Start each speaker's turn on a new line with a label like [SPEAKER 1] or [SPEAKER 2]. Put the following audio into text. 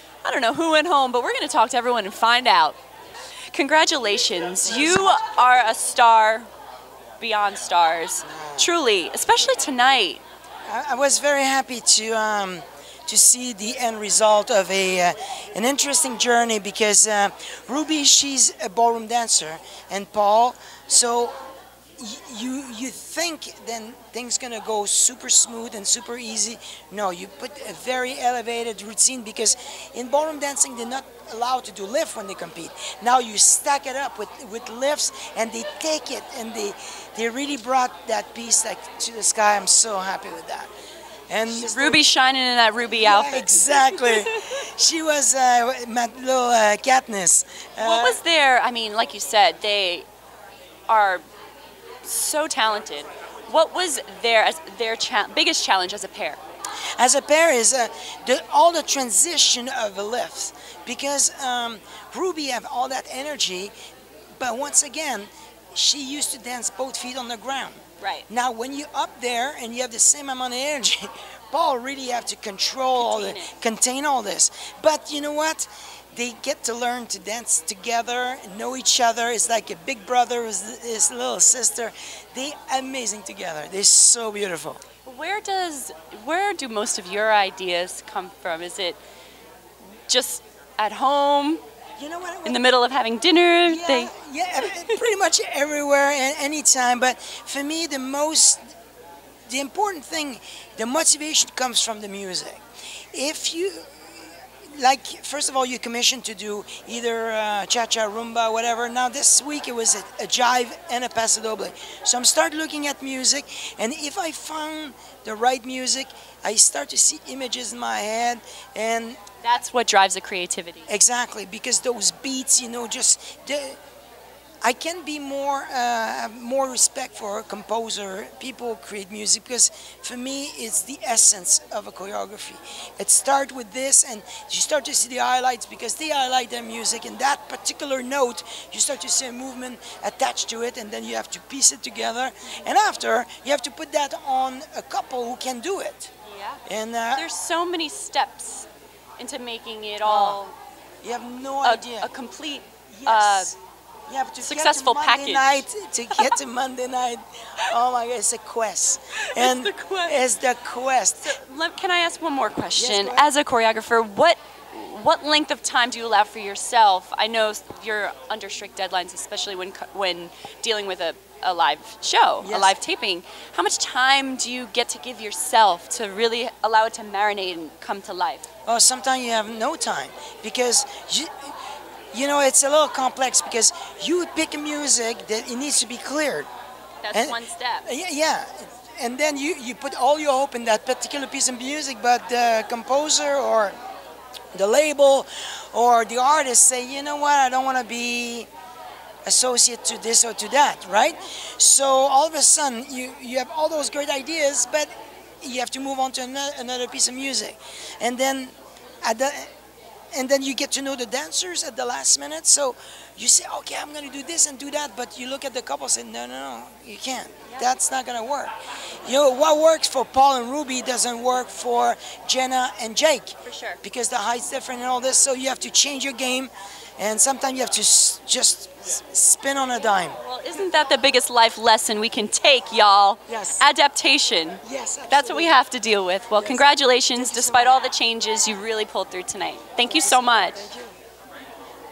[SPEAKER 1] I don't know who went home, but we're going to talk to everyone and find out. Congratulations, you are a star beyond stars. Truly, especially tonight.
[SPEAKER 2] I, was very happy to um, to see the end result of a uh, an interesting journey because uh, Ruby she's a ballroom dancer and Paul so you you think then things gonna go super smooth and super easy no you put a very elevated routine because in ballroom dancing they're not allowed to do lift when they compete now you stack it up with with lifts and they take it and they they really brought that piece like to the sky i'm so happy with that
[SPEAKER 1] and Ruby shining in that ruby
[SPEAKER 2] yeah,
[SPEAKER 1] outfit.
[SPEAKER 2] Exactly. she was uh, my little uh, Katniss.
[SPEAKER 1] Uh, what was there? I mean, like you said, they are so talented. What was their their cha biggest challenge as a pair?
[SPEAKER 2] As a pair is uh, the, all the transition of the lifts because um, Ruby have all that energy, but once again, she used to dance both feet on the ground.
[SPEAKER 1] Right.
[SPEAKER 2] Now, when you're up there and you have the same amount of energy, Paul really have to control contain all the, contain all this. But you know what? They get to learn to dance together, and know each other. It's like a big brother with his little sister. They amazing together. They're so beautiful.
[SPEAKER 1] Where does where do most of your ideas come from? Is it just at home?
[SPEAKER 2] You know what?
[SPEAKER 1] In the middle of having dinner?
[SPEAKER 2] Yeah, they... yeah pretty much everywhere and anytime. But for me, the most, the important thing, the motivation comes from the music. If you like first of all you commissioned to do either uh, cha-cha rumba whatever. Now this week it was a, a, jive and a paso doble. So i'm start looking at music and if i found the right music i start to see images in my head and
[SPEAKER 1] that's what drives the creativity.
[SPEAKER 2] Exactly because those beats you know just the, I can be more uh, more respect for a composer, people create music because for me it's the essence of a choreography. It starts with this and you start to see the highlights because they highlight their music and that particular note you start to see a movement attached to it and then you have to piece it together and after you have to put that on a couple who can do it.
[SPEAKER 1] Yeah.
[SPEAKER 2] And uh,
[SPEAKER 1] there's so many steps into making it all.
[SPEAKER 2] Oh, you have no
[SPEAKER 1] a,
[SPEAKER 2] idea.
[SPEAKER 1] A complete.
[SPEAKER 2] Yes. To
[SPEAKER 1] successful
[SPEAKER 2] get to Monday
[SPEAKER 1] package.
[SPEAKER 2] Night, to get to Monday night, oh my God, it's a quest.
[SPEAKER 1] And it's the quest.
[SPEAKER 2] It's the quest.
[SPEAKER 1] So, can I ask one more question?
[SPEAKER 2] Yes,
[SPEAKER 1] As a choreographer, what what length of time do you allow for yourself? I know you're under strict deadlines, especially when when dealing with a, a live show,
[SPEAKER 2] yes.
[SPEAKER 1] a live taping. How much time do you get to give yourself to really allow it to marinate and come to life?
[SPEAKER 2] Oh, sometimes you have no time because you, you know, it's a little complex because you pick a music that it needs to be cleared.
[SPEAKER 1] That's and, one step.
[SPEAKER 2] Yeah, yeah. And then you, you put all your hope in that particular piece of music, but the composer or the label or the artist say, you know what, I don't want to be associated to this or to that, right? So all of a sudden, you, you have all those great ideas, but you have to move on to another, another piece of music. And then at the and then you get to know the dancers at the last minute. So you say, okay, I'm going to do this and do that, but you look at the couple and say, no, no, no, you can't. That's not going to work. You know, what works for Paul and Ruby doesn't work for Jenna and Jake.
[SPEAKER 1] For sure.
[SPEAKER 2] Because the height's different and all this, so you have to change your game, and sometimes you have to just spin on a dime.
[SPEAKER 1] Isn't that the biggest life lesson we can take, y'all?
[SPEAKER 2] Yes.
[SPEAKER 1] Adaptation.
[SPEAKER 2] Yes, absolutely.
[SPEAKER 1] That's what we have to deal with. Well,
[SPEAKER 2] yes.
[SPEAKER 1] congratulations. Despite
[SPEAKER 2] so
[SPEAKER 1] all the changes, you really pulled through tonight. Thank you so much.
[SPEAKER 2] Thank you.